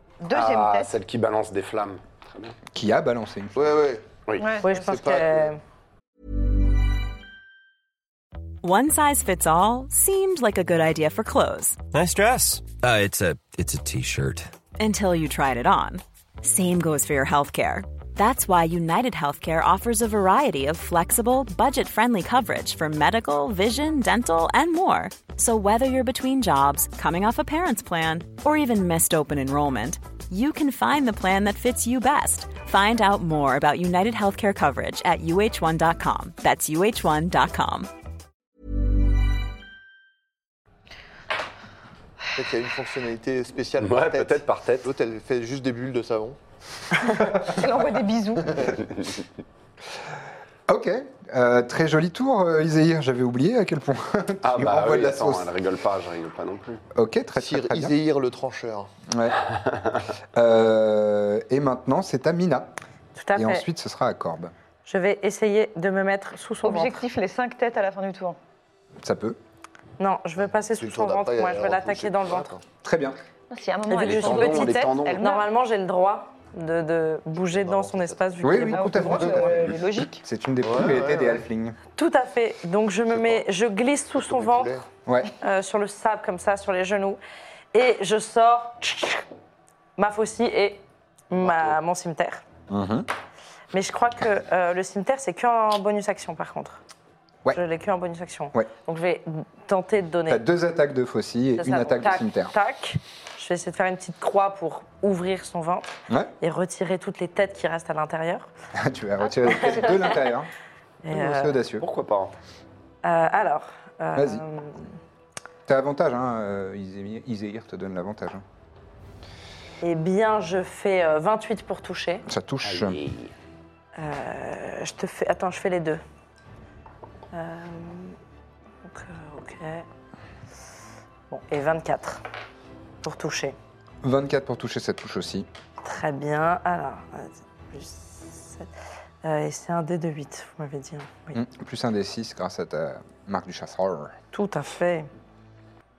Deuxième ah, tête. celle qui balance des flammes. Très bien. qui a balancé une Ouais, ouais. Ouais. Oui, je pense pas que. One size fits all seemed like a good idea for clothes Nice dress. Uh, it's a it's a t-shirt. until you tried it on. Same goes for your healthcare. That's why United Healthcare offers a variety of flexible, budget friendly coverage for medical, vision, dental, and more. So, whether you're between jobs, coming off a parent's plan, or even missed open enrollment, you can find the plan that fits you best. Find out more about United Healthcare coverage at uh1.com. That's uh1.com. Peut-être qu'il y a une fonctionnalité spéciale Ouais, par tête. peut-être par tête. L'autre, elle fait juste des bulles de savon. Elle envoie des bisous. Ok, euh, très joli tour, euh, Iséir. J'avais oublié à quel point. tu Ah lui bah renvoies oui, de la attends, sauce. elle rigole pas, je rigole pas non plus. Ok, très, très, Sire très bien. Iséir le trancheur. Ouais. Euh, et maintenant, c'est à Mina. Tout à Et fait. ensuite, ce sera à Corbe. Je vais essayer de me mettre sous son ventre. Objectif, les 5 têtes à la fin du tour. Ça peut. Non, je veux passer C'est sous le son tour ventre. d'après, Moi, elle je a veux repoussé l'attaquer tout dans le ça, ventre. quoi. Très bien. Si à un moment, moment, elle elle Les est est sur sur tendons, petite petite les tête, tête, tendons. elle elle Normalement, j'ai le droit de, de bouger dans son espace vu Oui, qu'il est oui, pas Ah, tout au à courant fait. de moi. C'est logique. C'est une des Ouais, propriétés ouais, des ouais. halflings. Tout à fait. Donc je me C'est mets, je glisse sous son Comme les ventre, poulets. Ouais. euh, sur le sable comme ça, sur les genoux, et je sors ma faucille et ma, mon cimetière. Mais je crois que euh, le cimetière c'est qu'en bonus action par contre. Ouais. Je l'ai que en bonus action. Ouais. Donc je vais tenter de donner. T'as deux attaques de faucilles et Ça, une ça, attaque de tac, cimetière. Tac. Je vais essayer de faire une petite croix pour ouvrir son ventre Ouais. et retirer toutes les têtes qui restent à l'intérieur. tu vas retirer les pièces de l'intérieur. Et, C'est euh, audacieux. Pourquoi pas euh, alors. euh, Vas-y. T'as avantage, hein. euh, Iséir Iséir te donne l'avantage. hein. Eh bien, je fais euh, 28 pour toucher. Ça touche. Allez. Euh, je te fais. Attends, je fais les deux. Euh, donc, euh, ok. Bon, et 24 pour toucher. 24 pour toucher, ça touche aussi. Très bien. Alors, euh, plus sept. Euh, et c'est un dé de 8, vous m'avez dit. hein. Oui. Mm. Plus un des 6 grâce à ta marque du chasseur. Tout à fait.